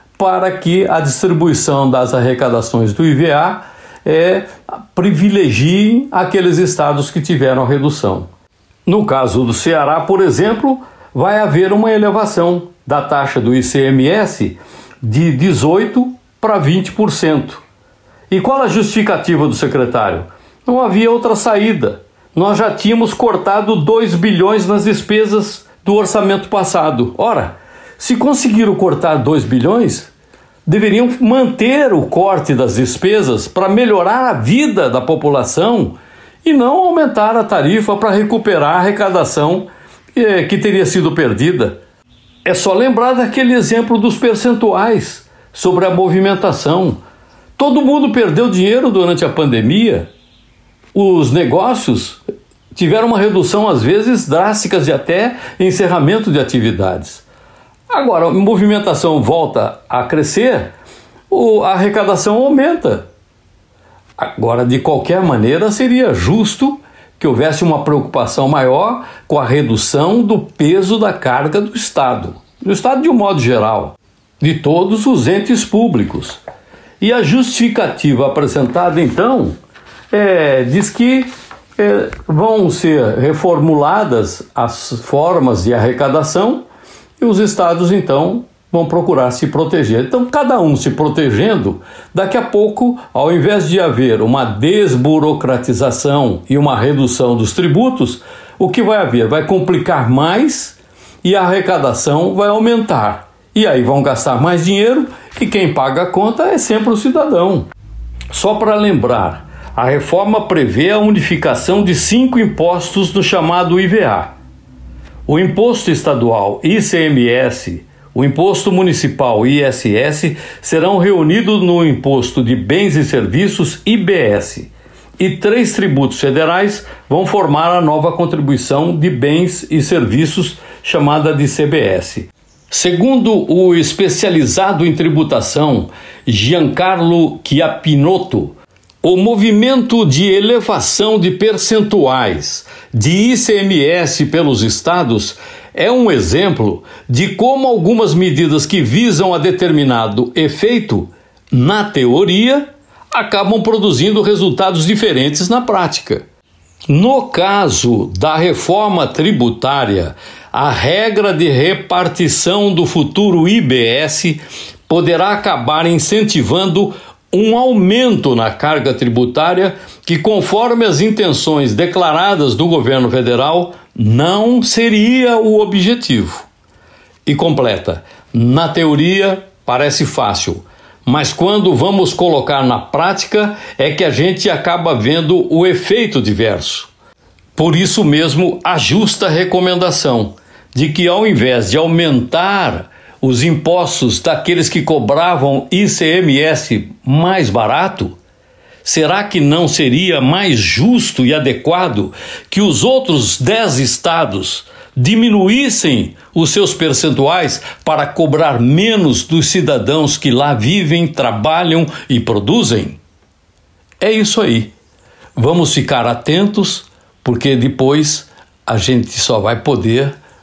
para que a distribuição das arrecadações do IVA é, privilegie aqueles estados que tiveram redução. No caso do Ceará, por exemplo, vai haver uma elevação da taxa do ICMS de 18% para 20%. E qual a justificativa do secretário? Não havia outra saída. Nós já tínhamos cortado 2 bilhões nas despesas do orçamento passado. Ora, se conseguiram cortar 2 bilhões, deveriam manter o corte das despesas para melhorar a vida da população e não aumentar a tarifa para recuperar a arrecadação eh, que teria sido perdida. É só lembrar daquele exemplo dos percentuais sobre a movimentação. Todo mundo perdeu dinheiro durante a pandemia. Os negócios tiveram uma redução, às vezes, drásticas de até encerramento de atividades. Agora, a movimentação volta a crescer, a arrecadação aumenta. Agora, de qualquer maneira, seria justo que houvesse uma preocupação maior com a redução do peso da carga do Estado, do Estado de um modo geral, de todos os entes públicos. E a justificativa apresentada, então, é, diz que é, vão ser reformuladas as formas de arrecadação e os estados então vão procurar se proteger. Então, cada um se protegendo, daqui a pouco, ao invés de haver uma desburocratização e uma redução dos tributos, o que vai haver? Vai complicar mais e a arrecadação vai aumentar. E aí vão gastar mais dinheiro e quem paga a conta é sempre o cidadão. Só para lembrar, a reforma prevê a unificação de cinco impostos do chamado IVA. O imposto estadual ICMS, o imposto municipal ISS serão reunidos no imposto de bens e serviços IBS. E três tributos federais vão formar a nova contribuição de bens e serviços chamada de CBS. Segundo o especializado em tributação Giancarlo Chiapinotto, o movimento de elevação de percentuais de ICMS pelos estados é um exemplo de como algumas medidas que visam a determinado efeito, na teoria, acabam produzindo resultados diferentes na prática. No caso da reforma tributária, a regra de repartição do futuro IBS poderá acabar incentivando um aumento na carga tributária que, conforme as intenções declaradas do governo federal, não seria o objetivo. E completa: na teoria parece fácil, mas quando vamos colocar na prática é que a gente acaba vendo o efeito diverso. Por isso mesmo, a justa recomendação de que, ao invés de aumentar os impostos daqueles que cobravam ICMS mais barato, será que não seria mais justo e adequado que os outros dez estados diminuíssem os seus percentuais para cobrar menos dos cidadãos que lá vivem, trabalham e produzem? É isso aí. Vamos ficar atentos, porque depois a gente só vai poder